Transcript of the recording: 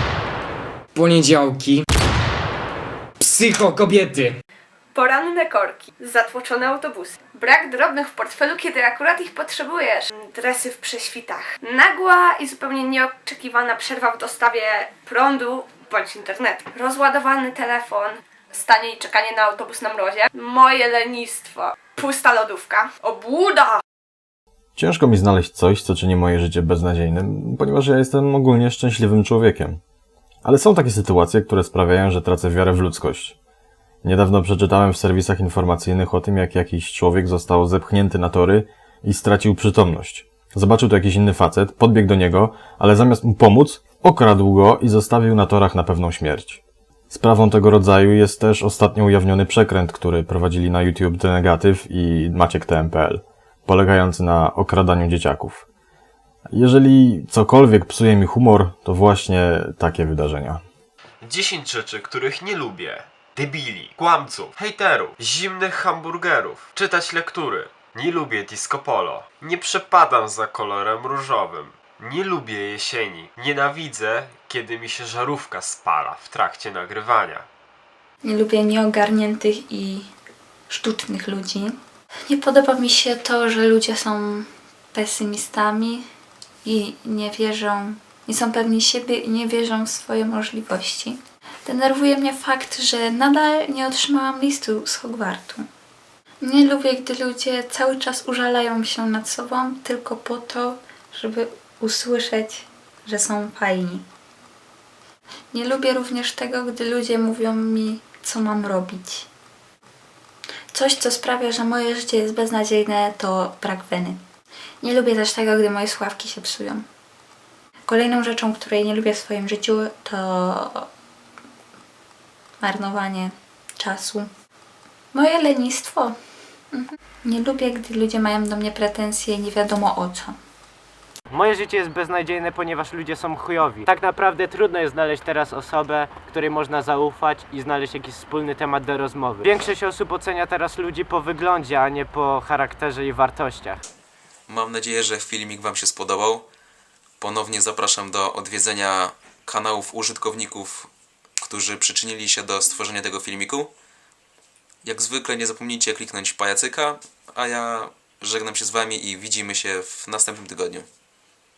poniedziałki, psycho kobiety. Poranne korki, zatłoczone autobusy, brak drobnych w portfelu, kiedy akurat ich potrzebujesz, dresy w prześwitach, nagła i zupełnie nieoczekiwana przerwa w dostawie prądu bądź internetu, rozładowany telefon, stanie i czekanie na autobus na mrozie, moje lenistwo, pusta lodówka, obłuda, Ciężko mi znaleźć coś, co czyni moje życie beznadziejnym, ponieważ ja jestem ogólnie szczęśliwym człowiekiem. Ale są takie sytuacje, które sprawiają, że tracę wiarę w ludzkość. Niedawno przeczytałem w serwisach informacyjnych o tym, jak jakiś człowiek został zepchnięty na tory i stracił przytomność. Zobaczył to jakiś inny facet, podbiegł do niego, ale zamiast mu pomóc, okradł go i zostawił na torach na pewną śmierć. Sprawą tego rodzaju jest też ostatnio ujawniony przekręt, który prowadzili na YouTube The Negative i Maciek TMPL, polegający na okradaniu dzieciaków. Jeżeli cokolwiek psuje mi humor, to właśnie takie wydarzenia. 10 rzeczy, których nie lubię. Debili, kłamców, hejterów, zimnych hamburgerów, czytać lektury. Nie lubię disco polo. Nie przepadam za kolorem różowym. Nie lubię jesieni. Nienawidzę, kiedy mi się żarówka spala w trakcie nagrywania. Nie lubię nieogarniętych i sztucznych ludzi. Nie podoba mi się to, że ludzie są pesymistami i nie wierzą, nie są pewni siebie i nie wierzą w swoje możliwości. Denerwuje mnie fakt, że nadal nie otrzymałam listu z Hogwartu. Nie lubię, gdy ludzie cały czas użalają się nad sobą tylko po to, żeby usłyszeć, że są fajni. Nie lubię również tego, gdy ludzie mówią mi, co mam robić. Coś, co sprawia, że moje życie jest beznadziejne, to brak weny. Nie lubię też tego, gdy moje sławki się psują. Kolejną rzeczą, której nie lubię w swoim życiu, to marnowanie czasu. Moje lenistwo. Mhm. Nie lubię, gdy ludzie mają do mnie pretensje nie wiadomo o co. Moje życie jest beznadziejne, ponieważ ludzie są chujowi. Tak naprawdę trudno jest znaleźć teraz osobę, której można zaufać i znaleźć jakiś wspólny temat do rozmowy. Większość osób ocenia teraz ludzi po wyglądzie, a nie po charakterze i wartościach. Mam nadzieję, że filmik Wam się spodobał. Ponownie zapraszam do odwiedzenia kanałów użytkowników, którzy przyczynili się do stworzenia tego filmiku. Jak zwykle nie zapomnijcie kliknąć pajacyka, a ja żegnam się z Wami i widzimy się w następnym tygodniu.